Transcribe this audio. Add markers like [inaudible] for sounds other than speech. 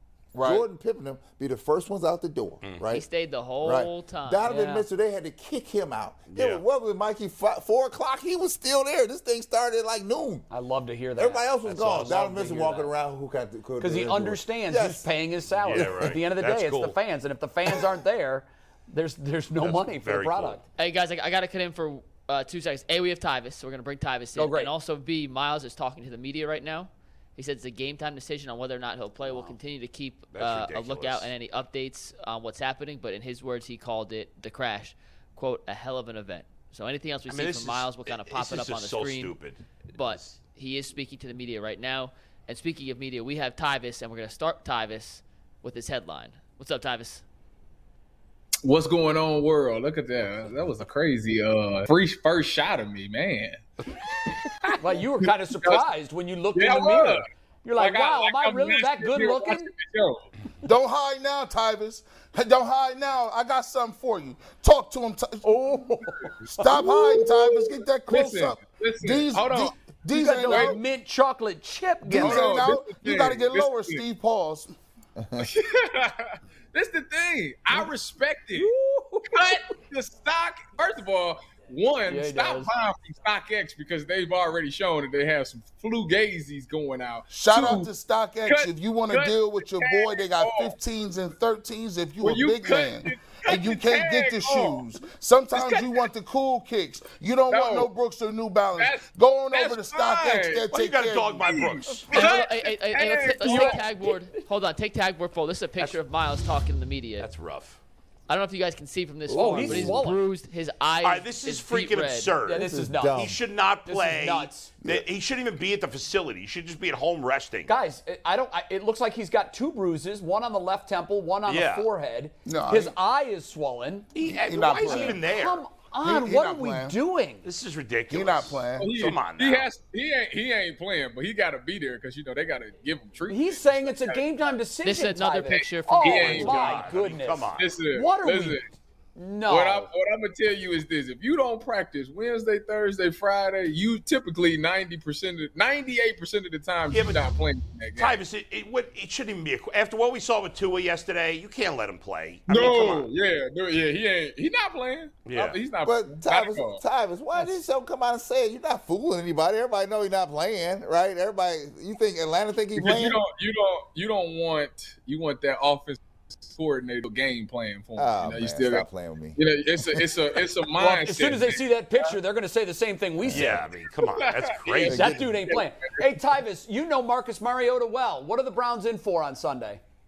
Right. Jordan Pippen them be the first ones out the door, Mm. right? He stayed the whole right. time. Donovan Yeah. Mitchell, they had to kick him out. It Yeah. was, what was it, Mikey? Five, four o'clock? He was still there. This thing started at like noon. I love to hear that. Everybody else was That's gone. awesome. Donovan Love to Mitchell hear walking that. around who got could because he understands Yes. he's paying his salary. Yeah, right. At the end of the That's day, it's cool. the fans, and if the fans aren't there, there's there's no money for the very cool. product. Hey guys, I, I got to cut in for uh, two seconds. A, we have Tyvis, so we're gonna bring Tyvis in. Oh, great. And also B, Miles is talking to the media right now. He said it's a game time decision on whether or not he'll play. We'll continue to keep That's uh, a ridiculous. lookout and any updates on what's happening. But in his words, he called it the crash, quote, a hell of an event. So anything else we see this from is- Miles will kind of this pop it is up on just the so screen. stupid. But he is speaking to the media right now. And speaking of media, we have Tyvis, and we're gonna start Tyvis with his headline. What's up, Tyvis? What's going on, world? Look at that. That was a crazy uh free first shot of me, man. Like you were kind of surprised when you looked Yeah, in the I was. mirror. You're like, wow, am I I'm really that mastered good here looking? [laughs] watching the show. Don't hide now, Tyvis. Hey, Don't hide now. I got something for you. Talk to him. Ty- oh, stop hiding, Tyvis. Get that close Listen, up. listen, These, hold on. the- You these got the ain't like, out. mint chocolate chip. These Gift. Hold on, ain't out. this is the You got to thing, get this lower, is it. Steve. Pause. That's the thing. I respect it. [laughs] Cut the stock. First of all, one, Yeah, he stop does. buying from StockX because they've already shown that they have some flugazis going out. Shout Two, out to StockX. cut- if you want to cut deal with your the boy, they got tag off. 15s and 13s if you Well, a you big cut man. the- cut and you the can't get tag the off. shoes. Sometimes cut you the- want the cool kicks. You don't want No. no Brooks or New Balance. That's- Go on over to that's StockX. fine. They'll Why you take got care to of dog you. my Brooks? [laughs] Hey, hey, hey, hey, hey, let's, let's Cut take tag board. Hold on, take tag board photo. This is a picture of Miles talking to the media. That's rough. I don't know if you guys can see from this photo, he's but he's swollen. bruised. His eyes. All right, this is deep freaking red. absurd. Yeah, this, is, is nuts. dumb. he should not This is play. nuts. Th- He shouldn't even be at the facility. He should just be at home resting. Guys, I- I don't. I, it looks like he's got two bruises: one on the left temple, one on Yeah. the forehead. No, his he- eye is swollen. He- why is not he playing. even there? Come on, He- he what are not we playing. doing? This is ridiculous. He not playing. He, Come on he now. has he ain't he ain't playing, but he got to be there because you know they got to give him treatment. He's saying it's a game time decision. This is another Tyvus. picture from Oh Game my Time. I mean, goodness! come on. Listen, What are we- listen. No. What I'm, what I'm gonna tell you is this: if you don't practice Wednesday, Thursday, Friday, you typically ninety percent, ninety-eight percent of the time, Yeah, you're but- not playing in that game. Tyvus, it, it, would, it shouldn't even be a. qu- After what we saw with Tua yesterday, you can't let him play. I mean, come no, on. yeah, no, yeah, he ain't. He not playing. I Yeah. mean, he's not. But not at Tyvis, all. Tyvis, why did show come out and say it? You're not fooling anybody. Everybody know you're not playing, right? Everybody, you think Atlanta think he because [laughs] you playing? don't, you don't, you don't want, you want that offense coordinator game plan for him. Oh, you know, you man, still stop got, playing with me. you know, it's a, it's a, it's a mindset. [laughs] Well, as soon as they thing. see that picture, they're going to say the same thing we said. Yeah, I mean, come on. [laughs] [laughs] That's crazy. That dude ain't playing. Hey, Tyvis, you know Marcus Mariota well. What are the Browns in for on Sunday?